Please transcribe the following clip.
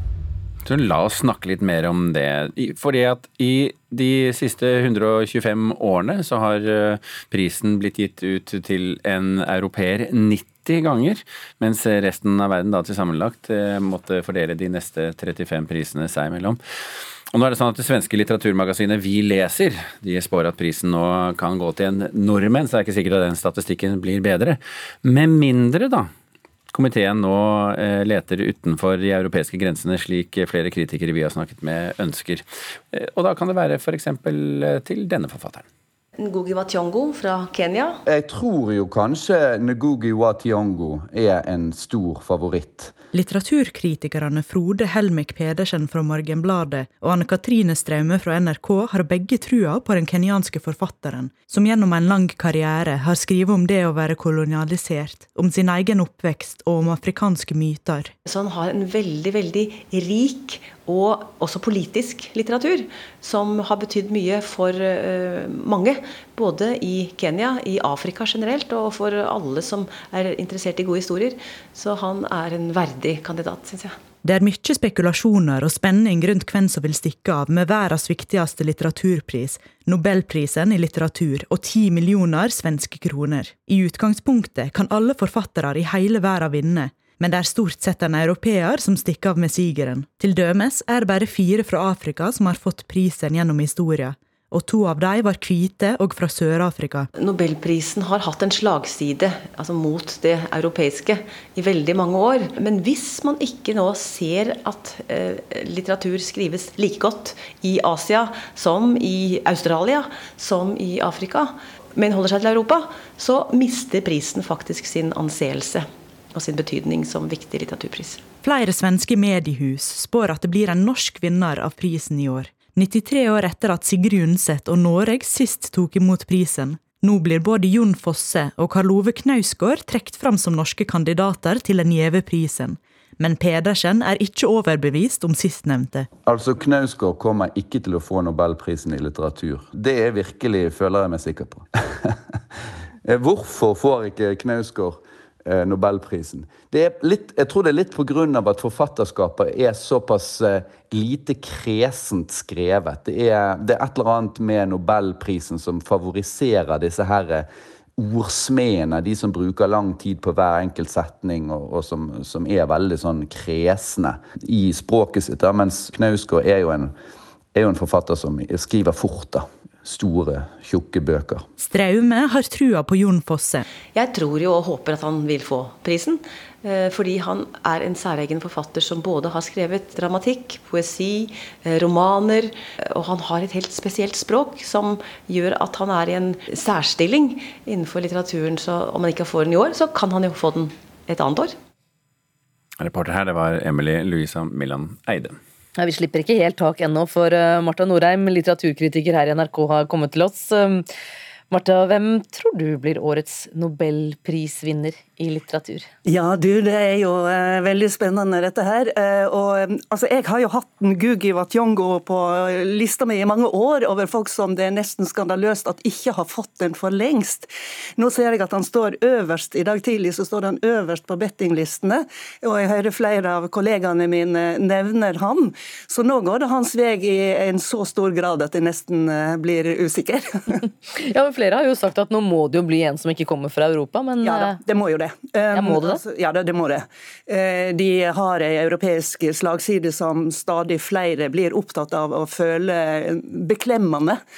Så la oss snakke litt mer om det. Fordi at i de siste 125 årene så har eh, prisen blitt gitt ut til en europeer 90 ganger, mens resten av verden da til sammenlagt eh, måtte fordele de neste 35 prisene seg imellom. Og nå er Det sånn at det svenske litteraturmagasinet Vi leser de spår at prisen nå kan gå til en nordmenn, så det er ikke sikkert at den statistikken blir bedre. Med mindre da komiteen nå eh, leter utenfor de europeiske grensene, slik flere kritikere vi har snakket med ønsker. Eh, og da kan det være f.eks. til denne forfatteren. Ngugi Wationgo fra Kenya. Jeg tror jo kanskje Ngugi Wationgo er en stor favoritt. Litteraturkritikerne Frode Helmik Pedersen fra Morgenbladet og Anne Katrine Straume fra NRK har begge trua på den kenyanske forfatteren, som gjennom en lang karriere har skrevet om det å være kolonialisert, om sin egen oppvekst og om afrikanske myter. Så han har en veldig, veldig rik og også politisk litteratur, som har betydd mye for uh, mange. Både i Kenya, i Afrika generelt, og for alle som er interessert i gode historier. Så han er en verdig kandidat, syns jeg. Det er mye spekulasjoner og spenning rundt hvem som vil stikke av med verdens viktigste litteraturpris, Nobelprisen i litteratur, og ti millioner svenske kroner. I utgangspunktet kan alle forfattere i hele verden vinne, men det er stort sett en europeer som stikker av med sigeren. Til dømes er det bare fire fra Afrika som har fått prisen gjennom historien, og to av dem var hvite og fra Sør-Afrika. Nobelprisen har hatt en slagside altså mot det europeiske i veldig mange år. Men hvis man ikke nå ser at eh, litteratur skrives like godt i Asia som i Australia, som i Afrika, men holder seg til Europa, så mister prisen faktisk sin anseelse og sin betydning som viktig litteraturpris. Flere svenske mediehus spår at det blir en norsk vinner av prisen i år. 93 år etter at Sigrid Undset og Noreg sist tok imot prisen. Nå blir både Jon Fosse og Karl Ove Knausgård trukket fram som norske kandidater til den gjeve prisen. Men Pedersen er ikke overbevist om sistnevnte. Altså, Knausgård kommer ikke til å få nobelprisen i litteratur. Det er virkelig, føler jeg meg sikker på. Hvorfor får ikke Knausgård Eh, Nobelprisen. Litt, jeg tror det er litt pga. at forfatterskapet er såpass eh, lite kresent skrevet. Det er, det er, et eller annet med Nobelprisen som favoriserer disse her eh, ordsmedene, de som bruker lang tid på hver enkelt setning, og, og som, som, er veldig sånn kresne i språket sitt. Da. Mens Knausgård er er jo en forfatter som skriver fort. da store, tjukke bøker. Straume har trua på Jon Fosse. Jeg tror jo og håper at han vil få prisen. Eh, fordi han er en særegen forfatter som både har skrevet dramatikk, poesi, eh, romaner. Og han har et helt spesielt språk som gjør at han er i en særstilling innenfor litteraturen. Så om han ikke får den i år, så kan han jo få den et annet år. Reporter her, det var Emily Louisa Millan Eide. Ja, vi slipper ikke helt tak ennå, for eh, Marta Norheim, litteraturkritiker her i NRK, har kommet til oss. Marta, hvem tror du blir årets nobelprisvinner i litteratur? Ja, du, det er jo eh, veldig spennende dette her. Eh, og eh, altså, jeg har jo hatt Gugi Watyongo på lista mi i mange år over folk som det er nesten skandaløst at ikke har fått den for lengst. Nå ser jeg at han står øverst. I dag tidlig så står han øverst på bettinglistene, og jeg hører flere av kollegaene mine nevner han. Så nå går det hans vei i en så stor grad at jeg nesten eh, blir usikker. ja, men Flere har jo sagt at nå må det jo bli en som ikke kommer fra Europa, men Ja da, det må jo det. Ja, må det? Altså, ja, det, det må det. Eh, de har ei europeisk slagside som stadig flere blir opptatt av å føle beklemmende.